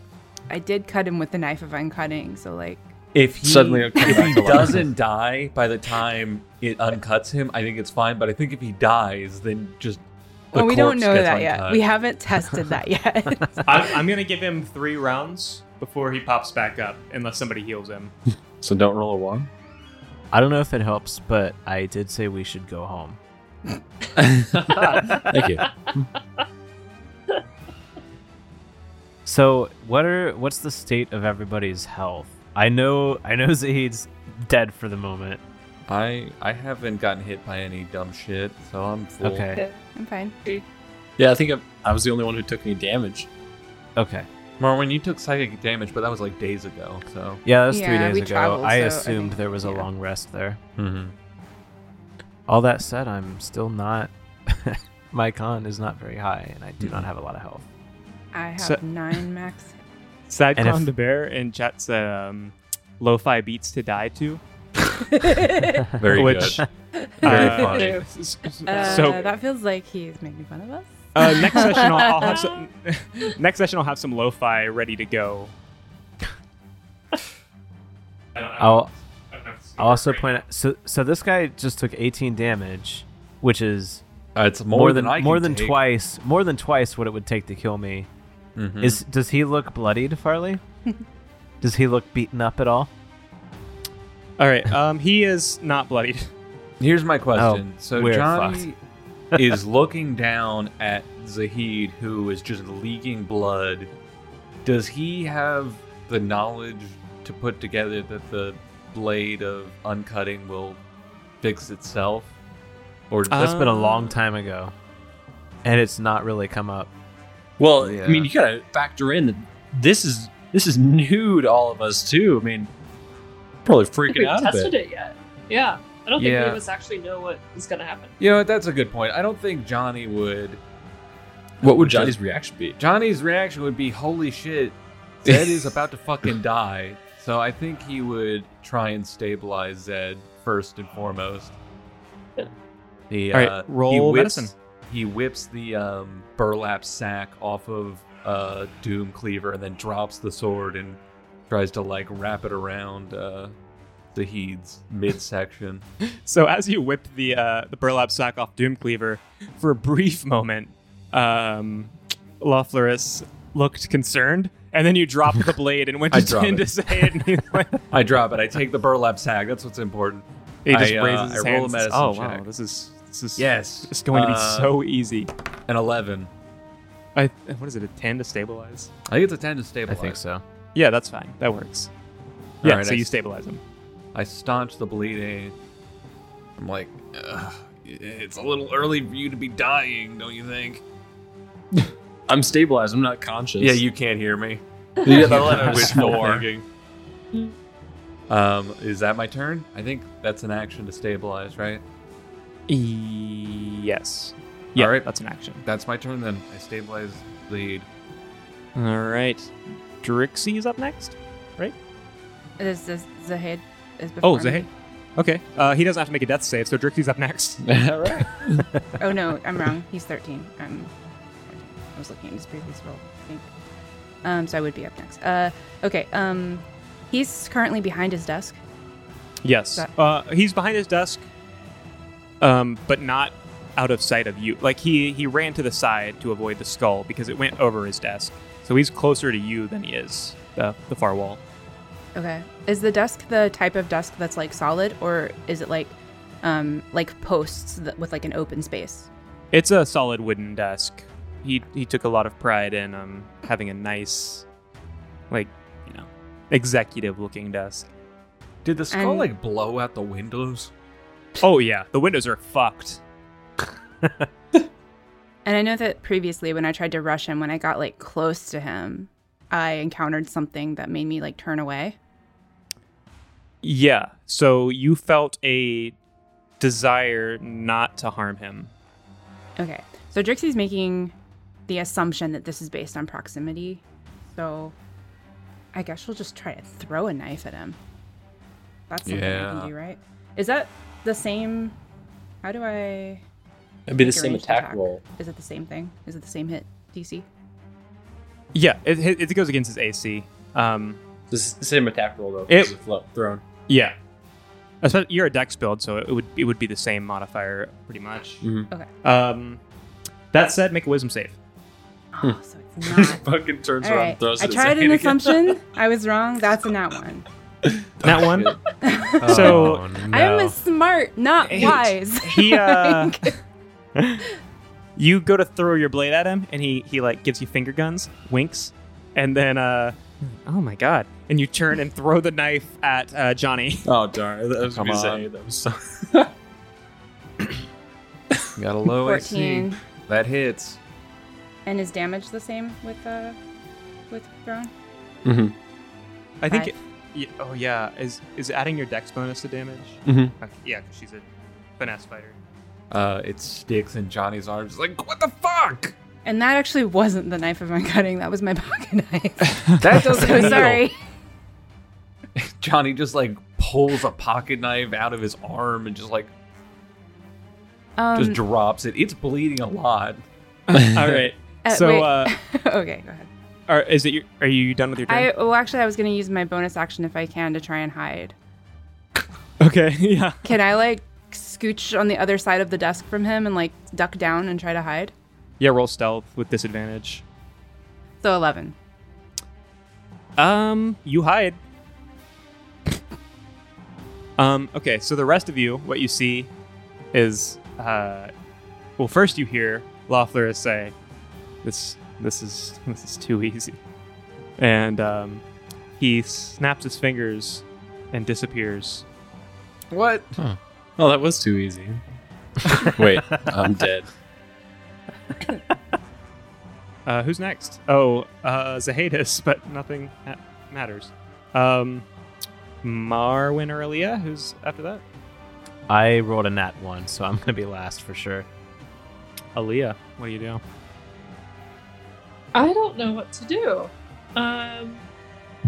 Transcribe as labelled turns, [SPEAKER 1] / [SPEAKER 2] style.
[SPEAKER 1] I did cut him with the knife of uncutting, so like
[SPEAKER 2] If he,
[SPEAKER 3] Suddenly it'll come
[SPEAKER 2] if
[SPEAKER 3] back
[SPEAKER 2] he
[SPEAKER 3] to life.
[SPEAKER 2] doesn't die by the time it uncuts him, I think it's fine. But I think if he dies, then just the
[SPEAKER 1] well, we don't
[SPEAKER 2] corpse
[SPEAKER 1] know
[SPEAKER 2] gets
[SPEAKER 1] that yet.
[SPEAKER 2] uncut.
[SPEAKER 1] We haven't tested that yet.
[SPEAKER 4] I'm, I'm going to give him three rounds before he pops back up, unless somebody heals him.
[SPEAKER 3] So don't roll a one.
[SPEAKER 5] I don't know if it helps, but I did say we should go home.
[SPEAKER 3] Thank you.
[SPEAKER 5] So what are what's the state of everybody's health? I know I know Zahid's dead for the moment.
[SPEAKER 2] I I haven't gotten hit by any dumb shit, so I'm full.
[SPEAKER 5] Okay.
[SPEAKER 1] I'm fine.
[SPEAKER 3] Yeah, I think I, I was the only one who took any damage.
[SPEAKER 5] Okay.
[SPEAKER 2] Marwin, you took psychic damage, but that was like days ago. So
[SPEAKER 5] Yeah, that's three
[SPEAKER 1] Yeah,
[SPEAKER 5] days
[SPEAKER 1] we
[SPEAKER 5] ago.
[SPEAKER 1] traveled,
[SPEAKER 5] I
[SPEAKER 1] so I
[SPEAKER 5] assumed
[SPEAKER 1] think-
[SPEAKER 5] there was a
[SPEAKER 1] yeah.
[SPEAKER 5] long rest there. All that said, I'm still not. my con is not very high, and I do not have a lot of health.
[SPEAKER 1] I have
[SPEAKER 4] So-
[SPEAKER 1] nine max.
[SPEAKER 4] Sad
[SPEAKER 5] And
[SPEAKER 4] Clown
[SPEAKER 5] if-
[SPEAKER 4] to Bear in chat said um, lo-fi beats to die to,
[SPEAKER 2] very
[SPEAKER 4] which... uh,
[SPEAKER 2] good.
[SPEAKER 4] Very
[SPEAKER 2] funny.
[SPEAKER 1] Uh,
[SPEAKER 4] so
[SPEAKER 1] that feels like he's making fun of us.
[SPEAKER 4] uh, next session I'll, I'll have some next session I'll have some lo-fi ready to go.
[SPEAKER 5] I'll I'll also point out. So so this guy just took 18 damage, which is
[SPEAKER 2] Uh, it's more,
[SPEAKER 5] more, than,
[SPEAKER 2] I can
[SPEAKER 5] more than
[SPEAKER 2] take.
[SPEAKER 5] twice more than twice what it would take to kill me.
[SPEAKER 2] Mhm.
[SPEAKER 5] Is does he look bloodied, Farley? does he look beaten up at all?
[SPEAKER 4] All right, um, he is not bloodied.
[SPEAKER 2] Here's my question.
[SPEAKER 5] Oh,
[SPEAKER 2] so
[SPEAKER 5] we're
[SPEAKER 2] Johnny is looking down at Zahid, who is just leaking blood. Does he have the knowledge to put together that the blade of uncutting will fix itself? Or
[SPEAKER 4] Uh,
[SPEAKER 5] That's been a long time ago, and it's not really come up.
[SPEAKER 3] Well,
[SPEAKER 2] Yeah.
[SPEAKER 3] I mean, you gotta factor in that this is this is new to all of us too. I mean, probably
[SPEAKER 6] I think
[SPEAKER 3] freaking
[SPEAKER 6] we've
[SPEAKER 3] out a
[SPEAKER 6] tested
[SPEAKER 3] bit.
[SPEAKER 6] it yet. Yeah. I don't think any
[SPEAKER 2] Yeah.
[SPEAKER 6] of us actually know what is going to happen.
[SPEAKER 2] you know, that's a good point. I don't think Johnny would
[SPEAKER 3] What would Johnny's reaction be?
[SPEAKER 2] Johnny's reaction would be, "Holy shit, Zed is about to fucking die." So I think he would try and stabilize Zed first and foremost. The
[SPEAKER 4] All right,
[SPEAKER 2] uh,
[SPEAKER 4] roll
[SPEAKER 2] he whips,
[SPEAKER 4] medicine.
[SPEAKER 2] He whips the um, burlap sack off of uh, Doom Cleaver and then drops the sword and tries to like wrap it around uh, Zahid's midsection.
[SPEAKER 4] So as you whip the uh, the burlap sack off Doom Cleaver, for a brief moment, um, Loflaris looked concerned, and then you dropped the blade and went
[SPEAKER 2] I
[SPEAKER 4] to
[SPEAKER 2] drop
[SPEAKER 4] tend
[SPEAKER 2] it.
[SPEAKER 4] to say it, and he, like,
[SPEAKER 2] I drop it. I take the burlap sack. That's what's important.
[SPEAKER 4] he just
[SPEAKER 2] I, uh,
[SPEAKER 4] raises his
[SPEAKER 2] I
[SPEAKER 4] hand
[SPEAKER 2] roll a
[SPEAKER 4] and says,
[SPEAKER 2] medicine
[SPEAKER 4] Oh
[SPEAKER 2] check.
[SPEAKER 4] wow, this is this is
[SPEAKER 2] Yes,
[SPEAKER 4] it's going to be
[SPEAKER 2] Uh,
[SPEAKER 4] so easy.
[SPEAKER 2] an eleven.
[SPEAKER 4] I what is it? A ten to stabilize?
[SPEAKER 2] I think it's a ten to
[SPEAKER 5] I
[SPEAKER 2] stabilize.
[SPEAKER 5] think so.
[SPEAKER 4] Yeah, that's fine. That works.
[SPEAKER 2] All
[SPEAKER 4] yeah,
[SPEAKER 2] right,
[SPEAKER 4] so
[SPEAKER 2] I
[SPEAKER 4] you
[SPEAKER 2] s-
[SPEAKER 4] stabilize him.
[SPEAKER 2] I staunch the bleeding. I'm like, "Ugh, it's a little early for you to be dying, don't you think?
[SPEAKER 3] I'm stabilized. I'm not conscious.
[SPEAKER 2] Yeah, you can't hear me.
[SPEAKER 3] Yeah, the letter
[SPEAKER 2] With
[SPEAKER 3] was
[SPEAKER 2] no
[SPEAKER 3] four.
[SPEAKER 2] thinking. Um, is that my turn? I think that's an action to stabilize, right?
[SPEAKER 4] yes. Yeah,
[SPEAKER 2] Alright.
[SPEAKER 4] that's an action.
[SPEAKER 2] That's my turn then. I stabilize lead.
[SPEAKER 4] All right, Drixie is up next.
[SPEAKER 1] Is this Zahid? Is
[SPEAKER 4] Oh,
[SPEAKER 1] before me.
[SPEAKER 4] Zahay. Okay, uh, he doesn't have to make a death save, so Drixie's up next.
[SPEAKER 3] All right.
[SPEAKER 1] Oh no, I'm wrong. He's 13. I'm, I was looking at his previous roll. I think. Um, so I would be up next. Uh, okay. Um, he's currently behind his desk.
[SPEAKER 4] Yes.
[SPEAKER 1] That-
[SPEAKER 4] Uh, he's behind his desk, um, but not out of sight of you. Like he he ran to the side to avoid the skull because it went over his desk. So he's closer to you than he is the the far wall.
[SPEAKER 1] Okay. Is the desk the type of desk that's like solid, or is it like, um, like posts that, with like an open space?
[SPEAKER 4] It's a solid wooden desk. He he took a lot of pride in um, having a nice, like you know, executive looking desk.
[SPEAKER 2] Did the skull
[SPEAKER 1] Um,
[SPEAKER 2] like blow out the windows?
[SPEAKER 4] Oh yeah, the windows are fucked.
[SPEAKER 1] And I know that previously when I tried to rush him, when I got like close to him, I encountered something that made me like turn away.
[SPEAKER 4] Yeah. So you felt a desire not to harm him.
[SPEAKER 1] Okay. So Drixie's making the assumption that this is based on proximity. So I guess she'll just try to throw a knife at him. That's something I
[SPEAKER 2] Yeah.
[SPEAKER 1] can do, right? Is that the same? How do I.
[SPEAKER 3] It'd be the
[SPEAKER 1] make a
[SPEAKER 3] same
[SPEAKER 1] ranged
[SPEAKER 3] attack roll.
[SPEAKER 1] Is it the same thing? Is it the same hit DC?
[SPEAKER 4] Yeah, it, it it goes against his AC. Um,
[SPEAKER 3] This is the same attack roll though.
[SPEAKER 4] It-
[SPEAKER 3] because it's flo- thrown.
[SPEAKER 4] yeah. Espe- You're a dex build, so it would it would be the same modifier pretty much.
[SPEAKER 3] Mhm.
[SPEAKER 1] Okay.
[SPEAKER 4] Um, that said, make a wisdom save.
[SPEAKER 3] Hmm.
[SPEAKER 1] Oh, so it's not.
[SPEAKER 3] Fucking turns
[SPEAKER 1] All
[SPEAKER 3] around
[SPEAKER 1] right.
[SPEAKER 3] and throws
[SPEAKER 1] I
[SPEAKER 3] it.
[SPEAKER 1] tried an
[SPEAKER 3] again.
[SPEAKER 1] assumption. I was wrong. That's a not one.
[SPEAKER 4] That one. So-
[SPEAKER 2] So
[SPEAKER 1] I'm a smart, not
[SPEAKER 4] Eight.
[SPEAKER 1] wise.
[SPEAKER 4] He uh, you go to throw your blade at him, and he he like gives you finger guns, winks, and then uh, oh my god, and you turn and throw the knife at uh, Johnny.
[SPEAKER 3] Oh darn! That was
[SPEAKER 2] Come
[SPEAKER 3] gonna
[SPEAKER 2] on.
[SPEAKER 3] say that was so-
[SPEAKER 2] got a low AC.
[SPEAKER 1] 14.
[SPEAKER 2] That hits.
[SPEAKER 1] And is damage the same with uh with thrown?
[SPEAKER 4] I think.
[SPEAKER 1] Five.
[SPEAKER 4] It, yeah, oh yeah, is is adding your dex bonus to damage?
[SPEAKER 3] Mhm.
[SPEAKER 4] Okay, yeah, because she's a finesse fighter.
[SPEAKER 2] Uh, it sticks in Johnny's arms. It's like, what the fuck?
[SPEAKER 1] And that actually wasn't the knife of my cutting. That was my pocket knife.
[SPEAKER 2] That doesn't
[SPEAKER 1] so
[SPEAKER 2] heal.
[SPEAKER 1] sorry.
[SPEAKER 2] Johnny just like pulls a pocket knife out of his arm and just like
[SPEAKER 1] Um,
[SPEAKER 2] just drops it. It's bleeding a lot.
[SPEAKER 4] All right.
[SPEAKER 1] uh,
[SPEAKER 4] so,
[SPEAKER 1] wait.
[SPEAKER 4] uh,
[SPEAKER 1] okay, go ahead.
[SPEAKER 4] are, is it? Your, are you done with your
[SPEAKER 1] I
[SPEAKER 4] turn?
[SPEAKER 1] well, actually, I was gonna use my bonus action if I can to try and hide.
[SPEAKER 4] okay. Yeah.
[SPEAKER 1] Can I like scooch on the other side of the desk from him and like duck down and try to hide?
[SPEAKER 4] Yeah. Roll stealth with disadvantage.
[SPEAKER 1] So eleven.
[SPEAKER 4] Um, you hide. Um, okay, so the rest of you, what you see is uh well first you hear Loffler say, This this is this is too easy. And um he snaps his fingers and disappears.
[SPEAKER 2] What?
[SPEAKER 3] Oh, that was too easy. Wait, I'm dead.
[SPEAKER 4] Uh who's next? Oh, uh Zahadis, but nothing ha- matters. Um Marwin Aurelia, who's after that?
[SPEAKER 5] I rolled a nat one, so I'm gonna be last for sure.
[SPEAKER 4] Aaliyah, what do you do?
[SPEAKER 6] I don't know what to do. Um,